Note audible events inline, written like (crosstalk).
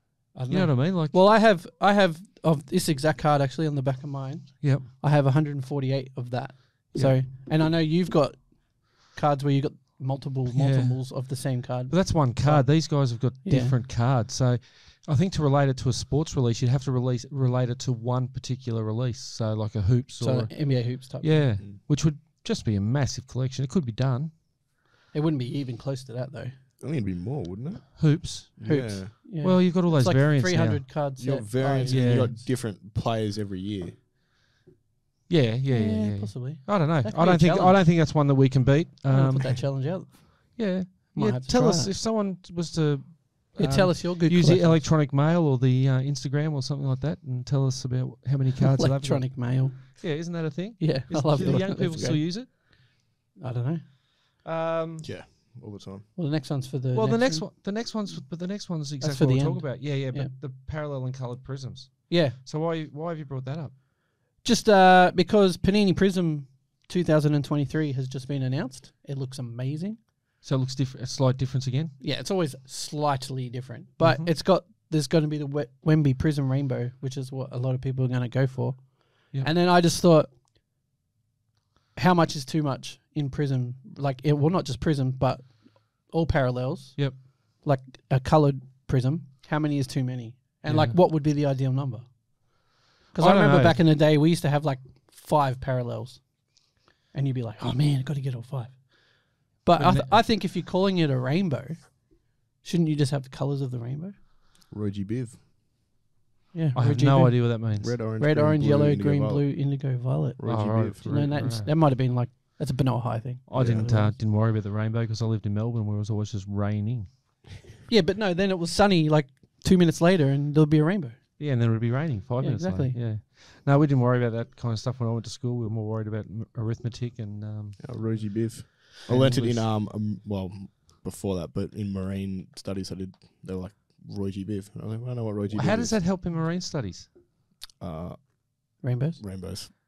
I don't You know what I mean? Like, Well, I have I have of this exact card actually on the back of mine. yep. I have 148 of that. So, and I know you've got cards where you've got multiple Yeah. multiples of the same card. But that's one card. These guys have got Yeah. different cards. So I think to relate it to a sports release, you'd have to release relate it to one particular release. So like a hoops So or NBA hoops type. yeah, Mm. which would just be a massive collection. It could be done. It wouldn't be even close to that though. I think it'd be more, wouldn't it? Hoops. Hoops. Yeah. Yeah. Well, you've got all those it's like variants 300 cards. You've got variants yeah. and you Yeah. got different players every year. Yeah, yeah, yeah, Yeah, yeah. possibly. I don't know. That could I be a don't think. I challenge. don't think that's one that we can beat. I'm Um, put that challenge out. (laughs) yeah. Might yeah have to tell try us that. if someone was to Yeah, um, tell us your good use the collection. electronic mail or the uh, Instagram or something like that, and tell us about how many cards. that they've electronic mail. Yeah, isn't that a thing? Yeah, I Is- love do it. the young people still use it? I don't know. Um, Yeah, all the time. Well, the next one's for the. well, the next one, the next one's, but the next one's exactly for what the we're end. talking about. Yeah, yeah, but Yeah. the parallel and coloured prisms. Yeah, So why, why have you brought that up? just uh, because Panini Prism 2023 has just been announced. It looks amazing. So it looks different, a slight difference again. Yeah, it's always slightly different, but Mhm. it's got there's going to be the Wet- Wemby Prism Rainbow, which is what a lot of people are going to go for. Yep. And then I just thought, how much is too much in Prism? Like, it, well, not just Prism, but all parallels. Yep. Like a colored Prism. How many is too many? And like, what would be the ideal number? Because I I, remember know. back in the day, we used to have like five parallels, and you'd be like, "Oh man, I've got to get all five. But I, th- I think if you're calling it a rainbow, shouldn't you just have the colors of the rainbow? Roji Biv. Yeah, I have no idea what that means. Red, orange, Red, green, orange, blue, yellow, indigo, green, violet. blue, indigo, violet. Rogie Oh, right. Biv. Do you know Right, that? right. That might have been like that's a Benoit High thing. I Yeah. didn't uh, didn't worry about the rainbow because I lived in Melbourne where it was always just raining. Yeah, but no, then it was sunny like two minutes later, and there'll be a rainbow. Yeah, and then it would be raining five Yeah, minutes exactly. later. Yeah. No, we didn't worry about that kind of stuff when I went to school. We were more worried about m- arithmetic and um, Oh, Rogie Biv. I learnt it English. in um, um well before that, but in marine studies I did they were like Rogie Biv. I was like, I know what Rogie Biv how is. does that help in marine studies? Uh, Rainbows. rainbows.